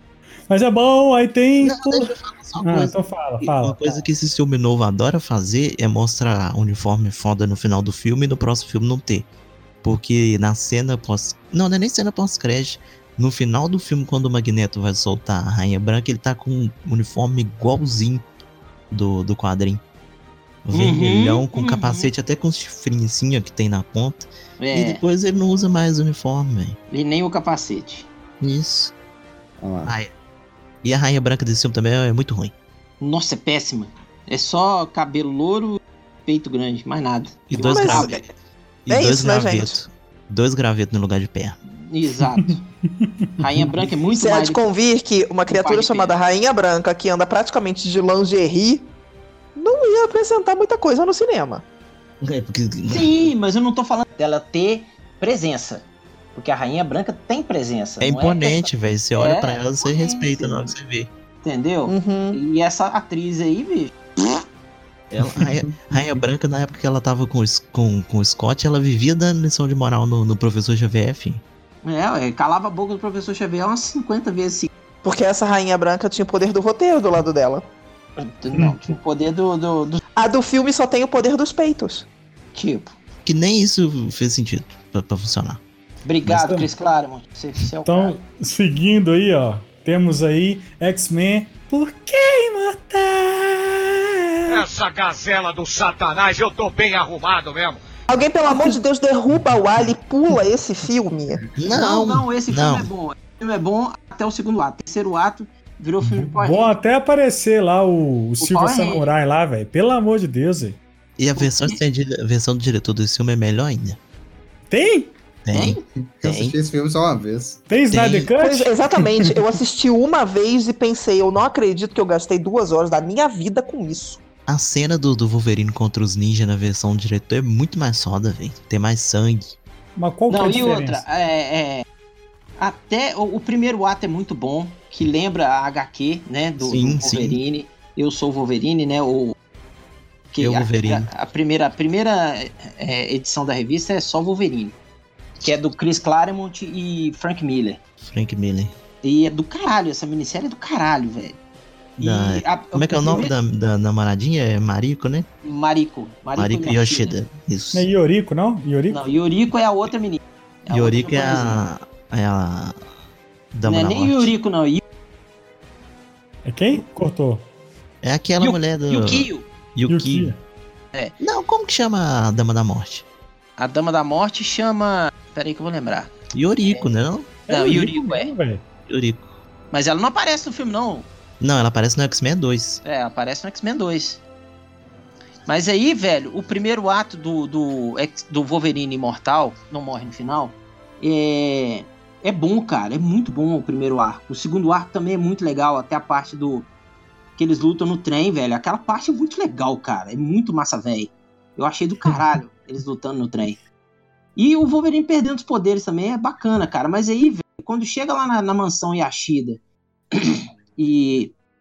Mas é bom, aí tem. Não, deixa eu falar só uma Ah, coisa. então fala, E Uma fala. coisa que esse filme novo adora fazer é mostrar uniforme foda no final do filme e no próximo filme não ter. Porque na cena pós. Não, não é nem cena pós-crédito. No final do filme, quando o Magneto vai soltar a Rainha Branca, ele tá com um uniforme igualzinho do, do quadrinho. Um Vermelhão, com uhum. capacete, até com chifrinho assim, ó, que tem na ponta. E É, depois ele não usa mais o uniforme, velho. e nem o capacete. Isso. Vamos lá. Ah, E a Rainha Branca desse filme também é muito ruim. Nossa, é péssima. É só cabelo louro, peito grande, mais nada. E dois Mas- gravetos. E É dois isso, né, gravetos. dois gravetos no lugar de perna. Exato. Rainha Branca é muito Você há mais. de do que- convir que uma criatura Vai, chamada Rainha Branca, que anda praticamente de lingerie, não ia apresentar muita coisa no cinema. É, porque. Sim, mas eu não tô falando dela ter presença. Porque a Rainha Branca tem presença. É não imponente, velho. Você olha É, pra ela, você imponente, respeita na hora que mano. você vê. questão- entendeu? Uhum. E essa atriz aí, bicho. Ela, Rainha, Rainha Branca, na época que ela tava com, o S- com, com o Scott, ela vivia dando lição de moral no, no professor Xavier, filho. É, ué, calava a boca do professor Xavier umas 50 vezes Porque essa Rainha Branca tinha o poder do roteiro do lado dela. seguidas. assim. Não, tinha o poder do, do, do A do filme só tem o poder dos peitos. tipo. Que nem isso fez sentido pra, pra funcionar. Mas Obrigado, também- Cris Claremont. Você, você é o cara. Então, seguindo aí, ó. Temos aí X-Men. Por que imortal? Essa gazela do satanás, eu tô bem arrumado mesmo. Alguém, pelo amor de Deus, derruba o Ali, pula esse filme. Não, não, esse filme não. é bom. Esse filme é bom até o segundo ato. Terceiro ato virou filme de Bom, porra. até aparecer lá o, o Silver Power Ranger. Samurai lá, velho. Pelo amor de Deus, velho. E a versão, estendida, a versão do diretor desse filme é melhor ainda. Tem? Tem. Eu Tem. assisti esse filme só uma vez. Tem Snyder Pois, é, Cut? é. exatamente, eu assisti uma vez e pensei, eu não acredito que eu gastei duas horas da minha vida com isso. A cena do, do Wolverine contra os ninjas na versão do diretor é muito mais foda, velho. Tem mais sangue. Mas qual que é a Não, e diferença? outra, é, é, até o, o primeiro ato é muito bom, que lembra a HQ, né, do, Sim, do Wolverine. Eu sou o Wolverine, né, o que Eu, a, Wolverine. A, a primeira, a primeira é, edição da revista é só Wolverine, que é do Chris Claremont e Frank Miller. Frank Miller. E é do caralho, essa minissérie é do caralho, velho. E Da- a- Como é que é o nome da, da namoradinha? É Mariko, né? Mariko. Mariko Yoshida. Isso. Não é Yoriko, não? Yoriko? Não, Yuriko é a outra menina. a Yoriko é outra a. É a. japonesa. Não Dama é da nem Morte. Yuriko, não. Yu- É quem? Cortou. É aquela Yu- mulher do. Yukio. Yuki. Yuki. Não, como que chama a Dama da Morte? A Dama da Morte chama. Peraí que eu vou lembrar. Yoriko, É. né? Não? Não, Yuriko, é. mesmo, velho. Yoriko. Mas ela não aparece no filme, não. Não, ela aparece no X-Men 2. É, ela aparece no X-Men 2. Mas aí, velho, o primeiro ato do, do, X- do Wolverine Imortal, não morre no final, é, é bom, cara. É muito bom o primeiro arco. O segundo arco também é muito legal, até a parte do. que eles lutam no trem, velho. Aquela parte é muito legal, cara. É muito massa, velho. Eu achei do caralho eles lutando no trem. E o Wolverine perdendo os poderes também é bacana, cara. Mas aí, velho, quando chega lá na, na mansão Yashida e